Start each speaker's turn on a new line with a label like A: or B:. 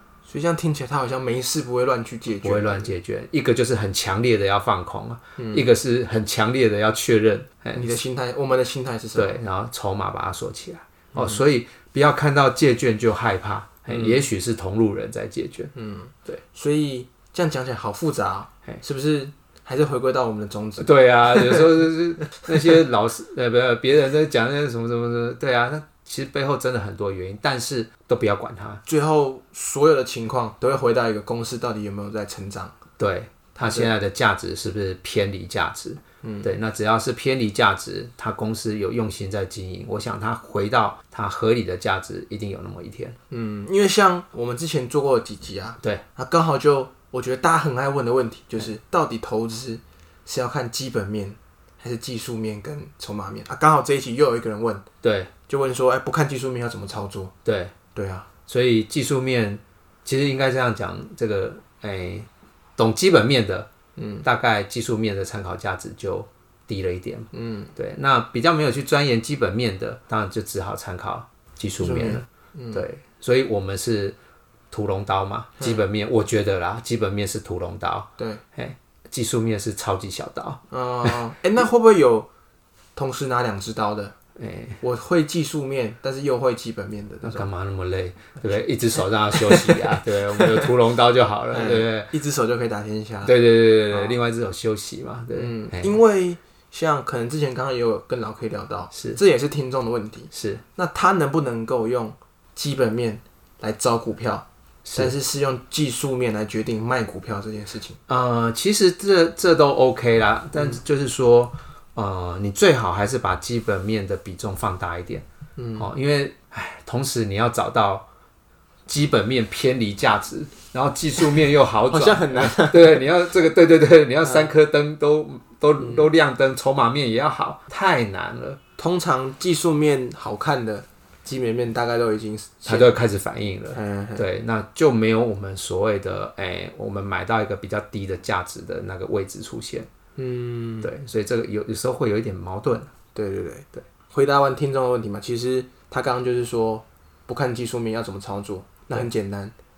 A: 所以这样听起来他好像没事不会乱去借
B: 不会
A: 券，
B: 乱借券。一个就是很强烈的要放空啊，
A: 嗯
B: 一个是很强烈的要确认，哎，
A: 你的心态，我们的心态是什么？
B: 对，然后筹码把它锁起来。哦，所以不要看到借券就害怕，嘿也许是同路人在借券。
A: 所以这样讲起来好复杂哦、
B: 嘿
A: 是不是？还是回归到我们的宗旨，
B: 对啊，有时候就是 那些老师呃，不是别人在讲那些什么什么什么，对啊，那其实背后真的很多原因，但是都不要管它。
A: 最后所有的情况都会回到一个公司到底有没有在成长。
B: 对，它现在的价值是不是偏离价值？嗯，对，那只要是偏离价值，它公司有用心在经营，我想它回到它合理的价值，一定有那么一天。
A: 嗯，因为像我们之前做过几集啊，
B: 对，
A: 啊，刚好就我觉得大家很爱问的问题就是，到底投资是要看基本面还是技术面跟筹码面啊？刚好这一期又有一个人问，
B: 对
A: 就问说，哎、不看技术面要怎么操作？
B: 对，
A: 对啊，
B: 所以技术面其实应该这样讲，这个哎、懂基本面的，嗯，大概技术面的参考价值就低了一点，嗯，对。那比较没有去钻研基本面的，当然就只好参考技术面嗯了，对。所以我们是屠龙刀嘛，基本面、我觉得啦，基本面是屠龙刀，
A: 对，
B: 技术面是超级小刀，
A: 嗯、 哎、那会不会有同时拿两只刀的？
B: 哎、
A: 我会技术面，但是又会基本面的，
B: 那干嘛那么累，对不对？一只手让他休息 啊，对不对？我们有屠龙刀就好了，对不对？
A: 一只手就可以打天下。
B: 对对对对对，另外一只手休息嘛，对，
A: 嗯
B: 哎，
A: 因为像可能之前刚刚也有跟老 K 聊到，
B: 是
A: 这也是听众的问题。
B: 是
A: 那他能不能够用基本面来招股票，但是是用技术面来决定卖股票这件事情？
B: 呃，其实这这都 OK 啦，但就是说，呃，你最好还是把基本面的比重放大一点，嗯，哦，因为唉，同时你要找到基本面偏离价值，然后技术面又 好转，
A: 很难。
B: 对，你要这个，对对对，你要三颗灯都都都亮灯，筹码面也要好，太难了，
A: 通常技术面好看的基本面大概都已经是
B: 它就会开始反应了。
A: 嗯，
B: 对，那就没有我们所谓的哎、我们买到一个比较低的价值的那个位置出现。嗯，对，所以这个有有时候会有一点矛盾。
A: 对对对对。回答完听众的问题嘛，其实他刚刚就是说不看技术面要怎么操作，那很简单，